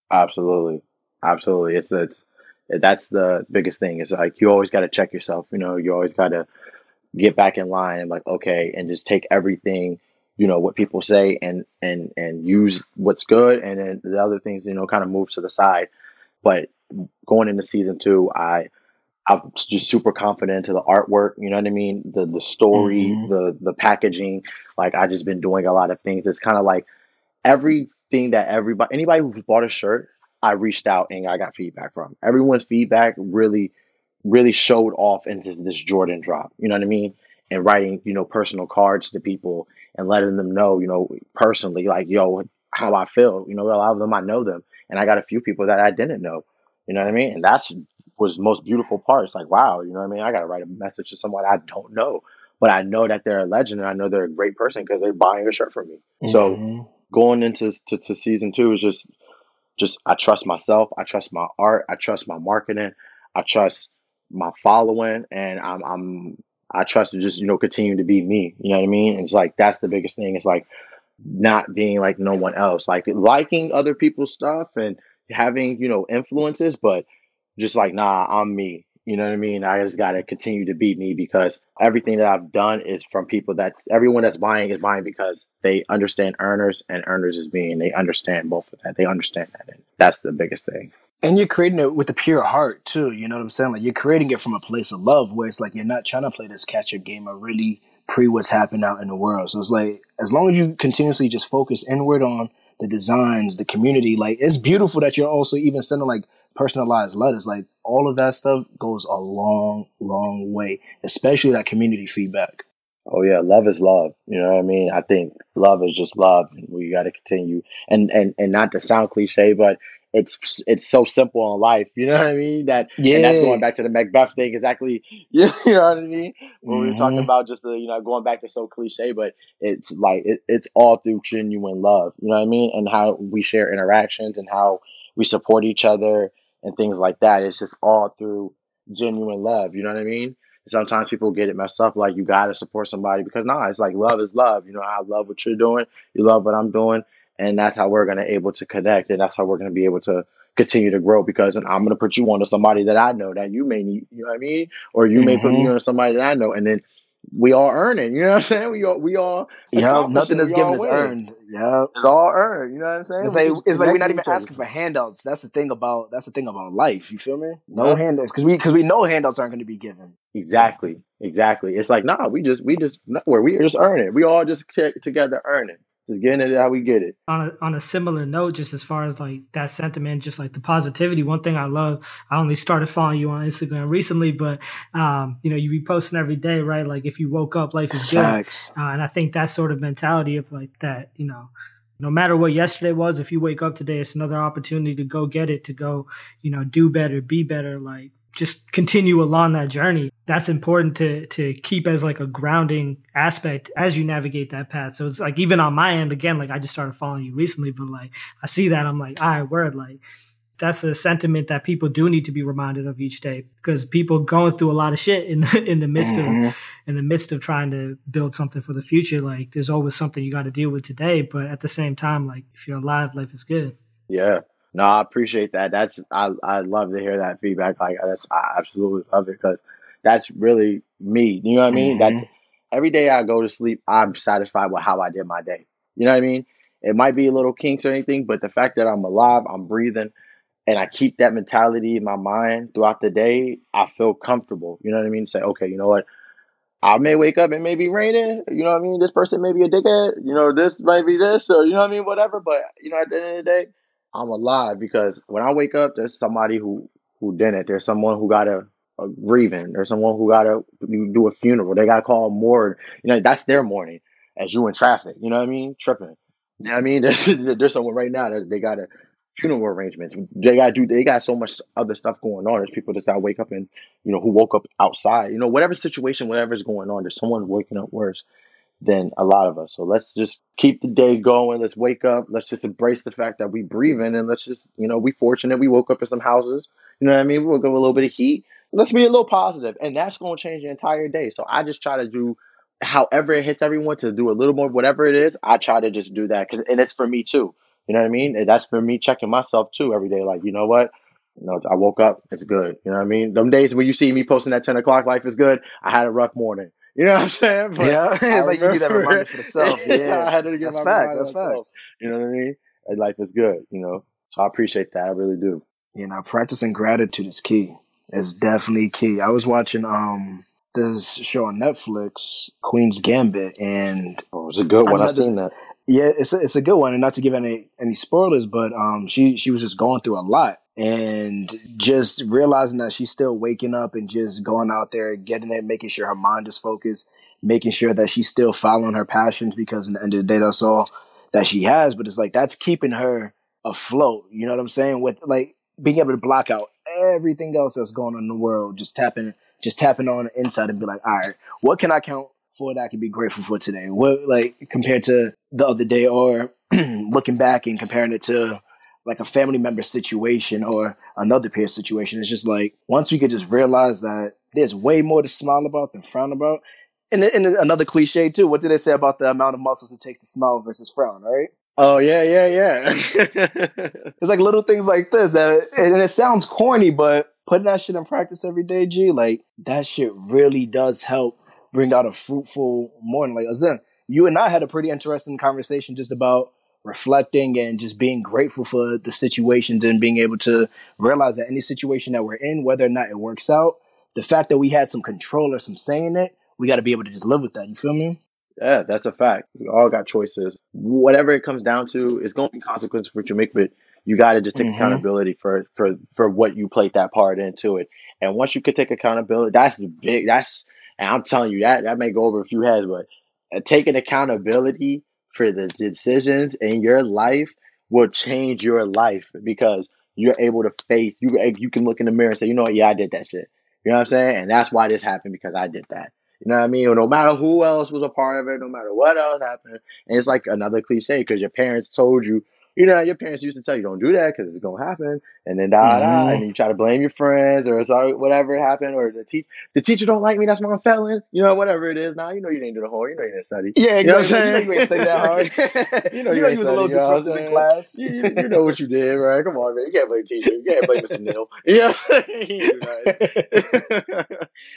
Absolutely, absolutely. It's it's that's the biggest thing. It's like you always got to check yourself. You know, you always got to get back in line and like okay, and just take everything, you know, what people say and and and use what's good, and then the other things, you know, kind of move to the side. But going into season two, I I'm just super confident into the artwork. You know what I mean? The the story, Mhm. the the packaging. Like I just been doing a lot of things. It's kind of like everything that everybody anybody who's bought a shirt i reached out and i got feedback from. Everyone's feedback really really showed off into this jordan drop you know what i mean? And writing you know personal cards to people and letting them know you know personally like yo how i feel you know a lot of them i know them. And i got a few people that i didn't know you know what i mean? And that's was the most beautiful part. It's like wow you know what i mean? I gotta write a message to someone i don't know but i know that they're a legend and i know they're a great person because they're buying a shirt from me. So Mhm. going into to, to season two is just just I trust myself, I trust my art, I trust my marketing, I trust my following, and I'm I'm I trust to just you know continue to be me. You know what I mean? And it's like that's the biggest thing. It's like not being like no one else, like liking other people's stuff and having you know influences, but just like nah, I'm me. You know what I mean? I just gotta continue to be me because everything that I've done is from people that everyone that's buying is buying because they understand earners and earners is being they understand both of that. They understand that and that's the biggest thing. And you're creating it with a pure heart too. You know what I'm saying? Like you're creating it from a place of love, where it's like you're not trying to play this catch up game or really pre what's happening out in the world. So it's like as long as you continuously just focus inward on the designs, the community, like it's beautiful that you're also even sending like personalized letters, like all of that stuff goes a long, long way, especially that community feedback. Oh yeah, love is love. You know what I mean? I think love is just love, we got to continue. And and and not to sound cliche, but it's it's so simple in life. You know what I mean? That and that's going back to the Macbeth thing. Exactly. You know what I mean? When we were talking hmm about just the you know going back to so cliche, but it's like it, it's all through genuine love. You know what I mean? And how we share interactions and how we support each other and things like that. It's just all through genuine love. You know what I mean? Sometimes people get it messed up, like you gotta support somebody because nah, it's like love is love. You know, I love what you're doing, you love what I'm doing, and that's how we're gonna able to connect, and that's how we're gonna be able to continue to grow. Because I'm gonna put you on to somebody that I know that you may need, you know what I mean, or you may put me mm-hmm. on to somebody that I know, and then we all earning. You know what I'm saying? We all we all accomplishing. Nothing is given is earned. Yep. It's all earned. You know what I'm saying? It's like it's like we're not even asking for handouts. That's the thing about that's the thing about life. You feel me? No Yep. handouts because we because we know handouts aren't going to be given. Exactly. Exactly. It's like, nah, we just, we just, nowhere. We just earn it. We all just together earn it. Just getting it how we get it. on a, on a similar note, just as far as like that sentiment, just like the positivity. One thing I love, I only started following you on Instagram recently, but um, you know, you be posting every day, right? Like if you woke up, life is good, uh, and I think that sort of mentality of like that, you know, no matter what yesterday was, if you wake up today, it's another opportunity to go get it, to go, you know, do better, be better, like just continue along that journey. That's important to to keep as like a grounding aspect as you navigate that path. So it's like even on my end, again, like I just started following you recently, but like I see that I'm like, all right, word, like that's a sentiment that people do need to be reminded of each day because people going through a lot of shit in the, in the midst of Mhm. in the midst of trying to build something for the future. Like there's always something you got to deal with today, but at the same time, like if you're alive, life is good. Yeah. No, I appreciate that. That's, I, I love to hear that feedback. Like, that's, I absolutely love it because that's really me. You know what I mean? That's Mhm. every day I go to sleep, I'm satisfied with how I did my day. You know what I mean? It might be a little kinks or anything, but the fact that I'm alive, I'm breathing, and I keep that mentality in my mind throughout the day, I feel comfortable. You know what I mean? Say, okay, you know what? I may wake up and may be raining. You know what I mean? This person may be a dickhead. You know, this might be this, or you know what I mean? Whatever. But you know, at the end of the day, I'm alive because when I wake up, there's somebody who who didn't. There's someone who got a, a grieving. There's someone who got to do a funeral. They got to call a morgue. You know, that's their morning. As you in traffic, you know what I mean? Tripping. You know what I mean? There's there's someone right now that they got a funeral arrangements. They got do. They got so much other stuff going on. There's people that's got to wake up and you know who woke up outside. You know, whatever situation, whatever's going on, there's someone waking up worse than a lot of us. So let's just keep the day going. Let's wake up. Let's just embrace the fact that we breathe in and let's just, you know, we fortunate we woke up in some houses. You know what I mean? We woke up with a little bit of heat. Let's be a little positive, and that's going to change the entire day. So I just try to do however it hits everyone to do a little more, whatever it is. I try to just do that, 'cause- and it's for me too. You know what I mean? And that's for me checking myself too every day. Like, you know what? You know, I woke up. It's good. You know what I mean? Them days when you see me posting that ten o'clock, life is good. I had a rough morning. You know what I'm saying? But Yeah, I it's like you need that reminder for the self. Yeah, I had to get that's my facts. That's myself. facts. You know what I mean? And life is good. You know, so I appreciate that. I really do. You know, practicing gratitude is key. It's definitely key. I was watching um this show on Netflix, Queen's Gambit, and Oh, it's a good one. I've seen that. Yeah, it's a, it's a good one, and not to give any any spoilers, but um, she she was just going through a lot, and just realizing that she's still waking up and just going out there, getting it, making sure her mind is focused, making sure that she's still following her passions, because in the end of the day, that's all that she has. But it's like that's keeping her afloat. You know what I'm saying? With like being able to block out everything else that's going on in the world, just tapping just tapping on the inside and be like, all right, what can I count for that I can be grateful for today? What like compared to the other day or looking back and comparing it to like a family member situation or another peer situation. It's just like once we could just realize that there's way more to smile about than frown about. And, and another cliche too. What did they say about the amount of muscles it takes to smile versus frown? Right? Oh yeah, yeah, yeah. It's like little things like this that, and it sounds corny, but putting that shit in practice every day, G, like that shit really does help bring out a fruitful morning. Like Azim, you and I had a pretty interesting conversation just about reflecting and just being grateful for the situations and being able to realize that any situation that we're in, whether or not it works out, the fact that we had some control or some say in it, we got to be able to just live with that. You feel me? Yeah, that's a fact. We all got choices. Whatever it comes down to, it's going to be consequences for what you make, but You got to just take Mhm. accountability for for for what you played that part into it. And once you can take accountability, that's the big. That's and I'm telling you that that may go over a few heads, but uh, taking accountability for the decisions in your life will change your life because you're able to face you. Eh, you can look in the mirror and say, you know what, yeah, I did that shit. You know what I'm saying? And that's why this happened because I did that. You know what I mean? Or no matter who else was a part of it, no matter what else happened, and it's like another cliche because your parents told you, you know, your parents used to tell you don't do that because it's gonna happen, and then da da, Mhm. and you try to blame your friends or sorry whatever happened, or the teach the teacher don't like me, that's why I'm failing. You know, whatever it is. Now you know you didn't do the whole, you know you didn't study. Yeah, You know what I'm exactly. You know you ain't study that hard. You know you you know you was a little study, you know disruptive in class. You, you, know what you did, right? Come on, man. You can't blame the teacher. You can't blame Mr. Neal. You know what I'm saying? He didn't do nothing.